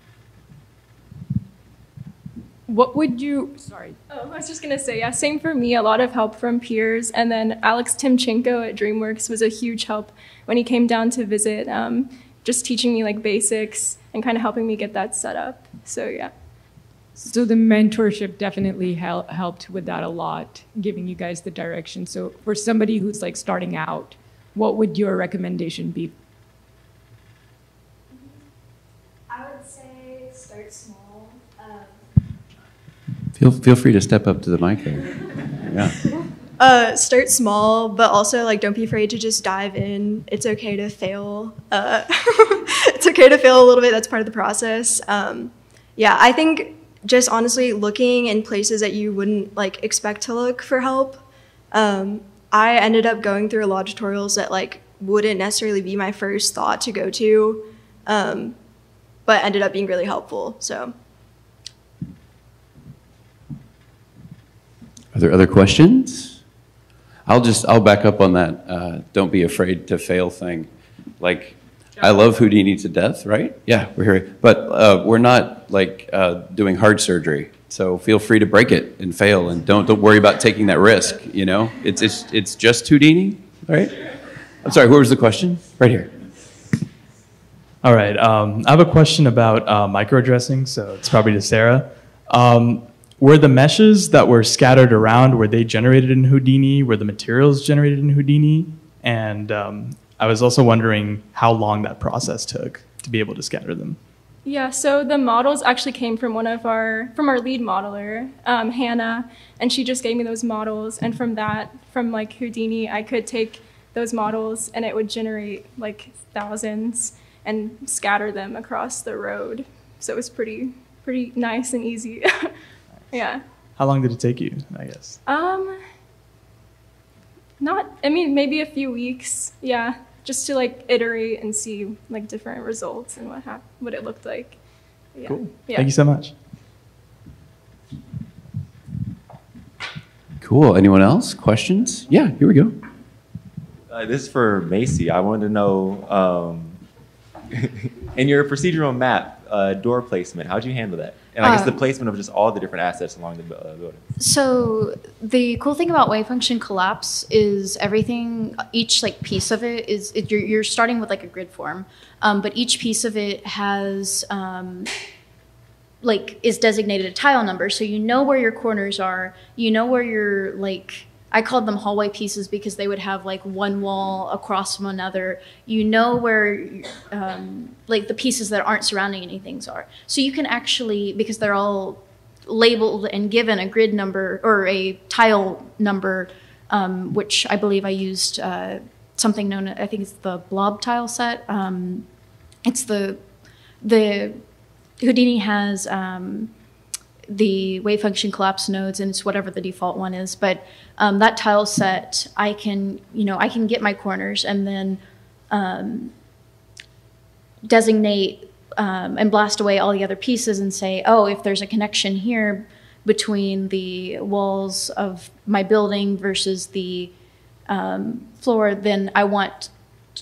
What would you? Sorry. Oh, I was just gonna say, yeah, same for me. A lot of help from peers, and then Alex Timchenko at DreamWorks was a huge help when he came down to visit, um, just teaching me like basics and kind of helping me get that set up. So yeah. So the mentorship definitely hel- helped with that a lot, giving you guys the direction. So for somebody who's like starting out, what would your recommendation be? I would say start small. Um, Feel feel free to step up to the mic there. Yeah. Uh, start small, but also like don't be afraid to just dive in. It's okay to fail. Uh, it's okay to fail a little bit. That's part of the process. Um, yeah, I think just honestly looking in places that you wouldn't like expect to look for help. Um, I ended up going through a lot of tutorials that like wouldn't necessarily be my first thought to go to, um, but ended up being really helpful. So. Are there other questions? I'll just I'll back up on that. Uh, don't be afraid to fail thing. Like I love Houdini to death, right? Yeah, we're here, but uh, we're not like uh, doing heart surgery. So feel free to break it and fail, and don't don't worry about taking that risk. You know, it's it's it's just Houdini, right? I'm sorry. Where was the question? Right here. All right. Um, I have a question about uh, microdressing, so it's probably to Sarah. Um, were the meshes that were scattered around, were they generated in Houdini? Were the materials generated in Houdini? And um, I was also wondering how long that process took to be able to scatter them. Yeah, so the models actually came from one of our from our lead modeler, um, Hannah, and she just gave me those models, and from that, from like Houdini, I could take those models and it would generate like thousands and scatter them across the road. So it was pretty pretty nice and easy. yeah. How long did it take you, I guess? Um. Not. I mean, maybe a few weeks. Yeah, just to like iterate and see like different results and what hap- what it looked like. Yeah. Cool. Yeah. Thank you so much. Cool. Anyone else? Questions? Yeah. Here we go. Uh, this is for Macy. I wanted to know, um, in your procedural map, uh, door placement, how'd you handle that? And I guess the Um, placement of just all the different assets along the uh, building. So the cool thing about wave function collapse is everything, each like piece of it is it, you're, you're starting with like a grid form, um, but each piece of it has um, like is designated a tile number, so you know where your corners are, you know where your like I called them hallway pieces because they would have like one wall across from another. You know where um, like the pieces that aren't surrounding anything are. So you can actually because they're all labeled and given a grid number or a tile number, um, which I believe I used uh, something known I think it's the blob tile set. Um, it's the the Houdini has um, the wave function collapse nodes and it's whatever the default one is but um, that tile set i can you know i can get my corners and then um, designate um, and blast away all the other pieces and say oh if there's a connection here between the walls of my building versus the um, floor then i want